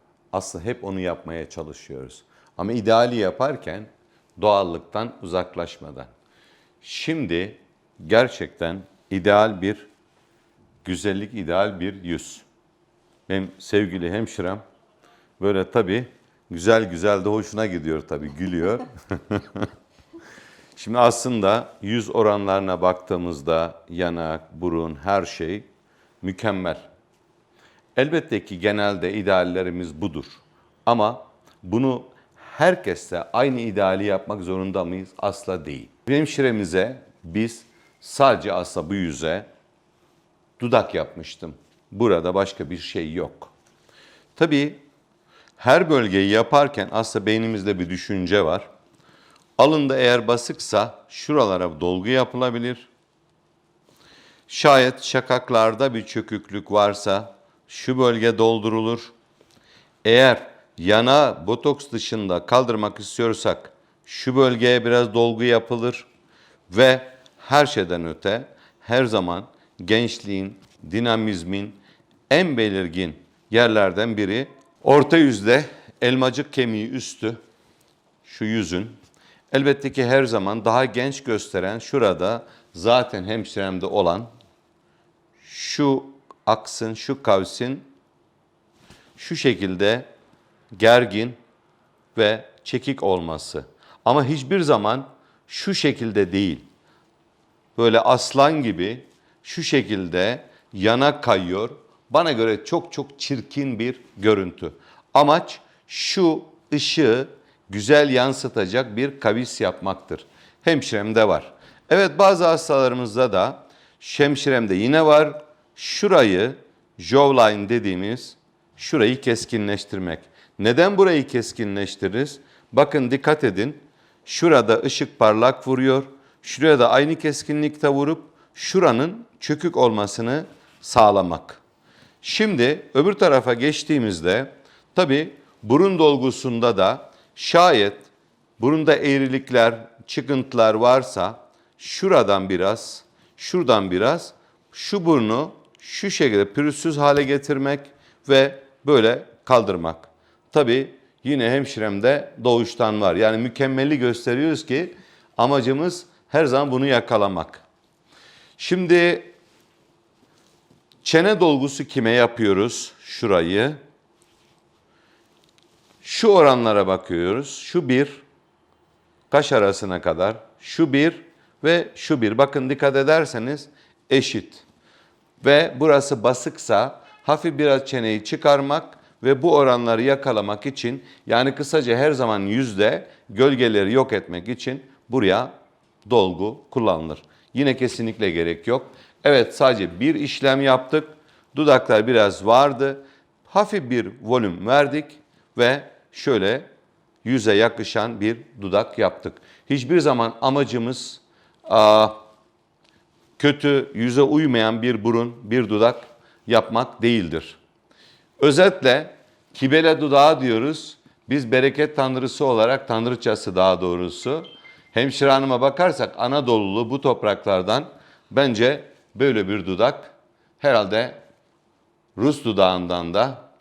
Aslında hep onu yapmaya çalışıyoruz. Ama ideali yaparken doğallıktan uzaklaşmadan. Şimdi gerçekten ideal bir güzellik, ideal bir yüz. Benim sevgili hemşirem böyle tabii güzel güzel de hoşuna gidiyor tabii gülüyor. Şimdi aslında yüz oranlarına baktığımızda yanak, burun, her şey mükemmel. Elbette ki genelde ideallerimiz budur. Ama bunu herkeste aynı ideali yapmak zorunda mıyız? Asla değil. Hemşiremize biz sadece asla bu yüze dudak yapmıştım. Burada başka bir şey yok. Tabii her bölgeyi yaparken aslında beynimizde bir düşünce var. Alında eğer basıksa şuralara dolgu yapılabilir. Şayet şakaklarda bir çöküklük varsa şu bölge doldurulur. Eğer yana botoks dışında kaldırmak istiyorsak şu bölgeye biraz dolgu yapılır ve her şeyden öte her zaman gençliğin, dinamizmin en belirgin yerlerden biri orta yüzde elmacık kemiği üstü şu yüzün elbette ki her zaman daha genç gösteren şurada zaten hemşiremde olan şu aksın, şu kavsin şu şekilde gergin ve çekik olması. Ama hiçbir zaman şu şekilde değil. Böyle aslan gibi şu şekilde yana kayıyor. Bana göre çok çok çirkin bir görüntü. Amaç şu ışığı güzel yansıtacak bir kavis yapmaktır. Hemşiremde var. Evet bazı hastalarımızda da hemşiremde yine var. Şurayı jawline dediğimiz şurayı keskinleştirmek. Neden burayı keskinleştiririz? Bakın dikkat edin. Şurada ışık parlak vuruyor. Şuraya da aynı keskinlikte vurup şuranın çökük olmasını sağlamak. Şimdi öbür tarafa geçtiğimizde tabi burun dolgusunda da şayet burunda eğrilikler, çıkıntılar varsa şuradan biraz, şuradan biraz şu burnu şu şekilde pürüzsüz hale getirmek ve böyle kaldırmak. Tabi yine hemşiremde doğuştan var. Yani mükemmeli gösteriyoruz ki amacımız her zaman bunu yakalamak. Şimdi çene dolgusu kime yapıyoruz? Şurayı. Şu oranlara bakıyoruz. Şu bir, kaş arasına kadar. Şu bir ve şu bir. Bakın dikkat ederseniz eşit. Ve burası basıksa hafif biraz çeneyi çıkarmak ve bu oranları yakalamak için yani kısaca her zaman yüzde gölgeleri yok etmek için buraya dolgu kullanılır. Yine kesinlikle gerek yok. Evet sadece bir işlem yaptık. Dudaklar biraz vardı. Hafif bir volüm verdik ve şöyle yüze yakışan bir dudak yaptık. Hiçbir zaman amacımız aa, kötü, yüze uymayan bir burun, bir dudak yapmak değildir. Özetle kibele dudağı diyoruz. Biz bereket tanrısı olarak, tanrıçası daha doğrusu. Hemşire hanıma bakarsak Anadolu'lu bu topraklardan bence böyle bir dudak herhalde Rus dudağından da,